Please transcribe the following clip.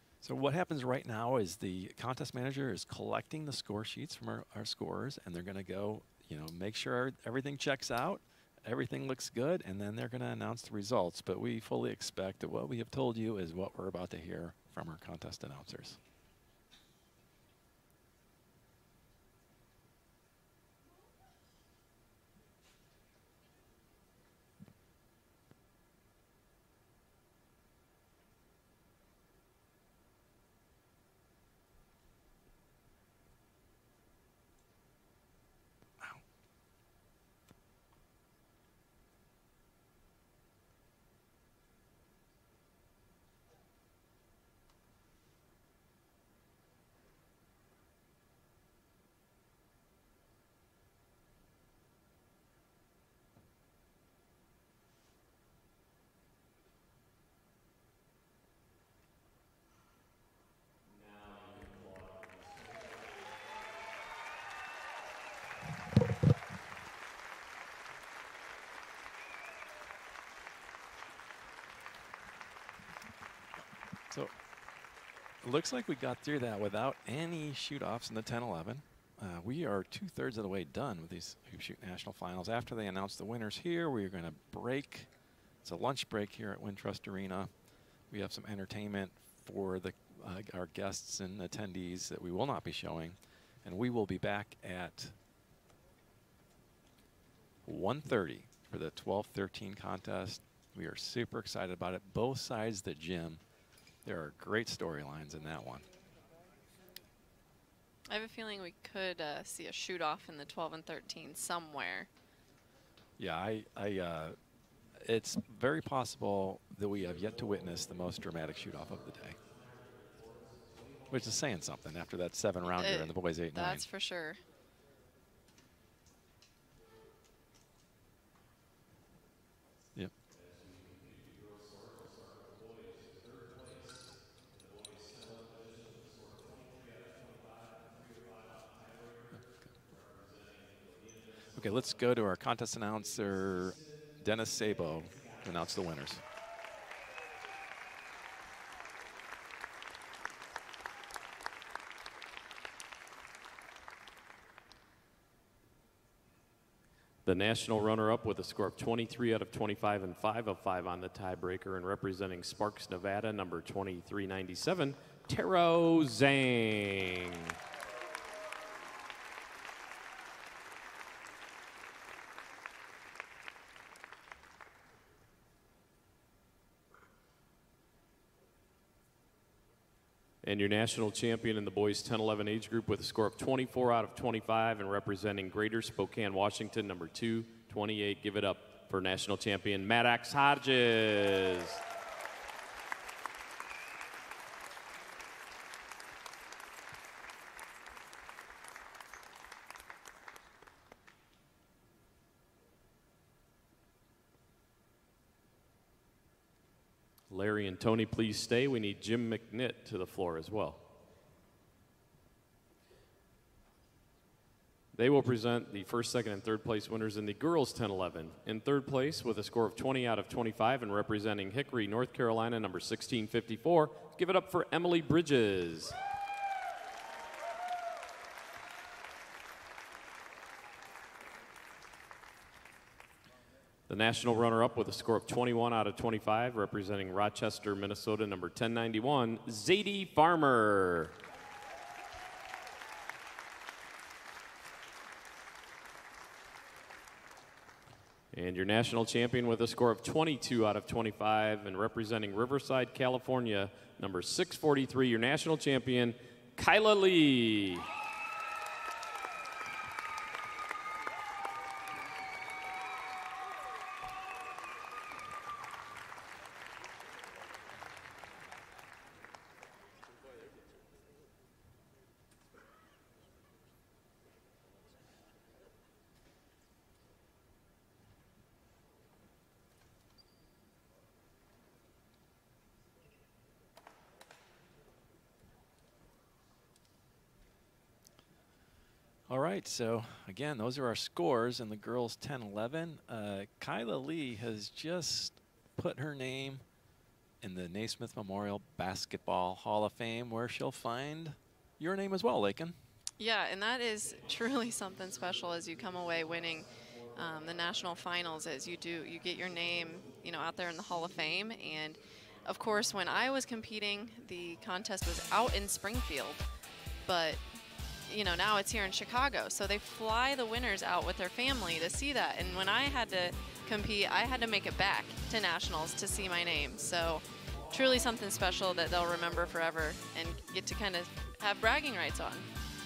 So what happens right now is the contest manager is collecting the score sheets from our, our scorers, and they're going to go, you know, make sure everything checks out, everything looks good, and then they're going to announce the results. But we fully expect that what we have told you is what we're about to hear from our contest announcers. So looks like we got through that without any shoot offs in the 10 11. Uh, we are two thirds of the way done with these Hoop Shoot National Finals. After they announce the winners here, we're going to break. It's a lunch break here at Wintrust Arena. We have some entertainment for the uh, our guests and attendees that we will not be showing, and we will be back at 1:30 for the 12-13 contest. We are super excited about it. Both sides of the gym. There are great storylines in that one. I have a feeling we could uh, see a shoot off in the 12 and 13 somewhere. Yeah, I, I, uh, it's very possible that we have yet to witness the most dramatic shoot-off of the day, which is saying something after that seven-rounder Uh, in the boys eight nine. That's for sure. Okay, let's go to our contest announcer, Dennis Sabo, to announce the winners. The national runner-up with a score of 23 out of 25 and 5 of 5 on the tiebreaker and representing Sparks, Nevada, number 2397, Taro Zhang. And your national champion in the boys 10 11 age group with a score of 24 out of 25 and representing Greater Spokane, Washington, number 228. Give it up for national champion Maddox Hodges. And Tony, please stay. We need Jim McNitt to the floor as well. They will present the first, second, and third place winners in the girls 10 11. In third place, with a score of 20 out of 25 and representing Hickory, North Carolina, number 1654, give it up for Emily Bridges. The national runner up with a score of 21 out of 25, representing Rochester, Minnesota, number 1091, Zadie Farmer. And your national champion with a score of 22 out of 25 and representing Riverside, California, number 643, your national champion, Kyla Lee. All right, so again, those are our scores in the girls 10 11. Uh, Kyla Lee has just put her name in the Naismith Memorial Basketball Hall of Fame where she'll find your name as well, Lakyn. Yeah, and that is truly something special as you come away winning um, the national finals. As you do, you get your name, you know, out there in the Hall of Fame. And of course, when I was competing, the contest was out in Springfield, but you know now it's here in Chicago. So they fly the winners out with their family to see that. And when I had to compete, I had to make it back to nationals to see my name. So truly something special that they'll remember forever and get to kind of have bragging rights on.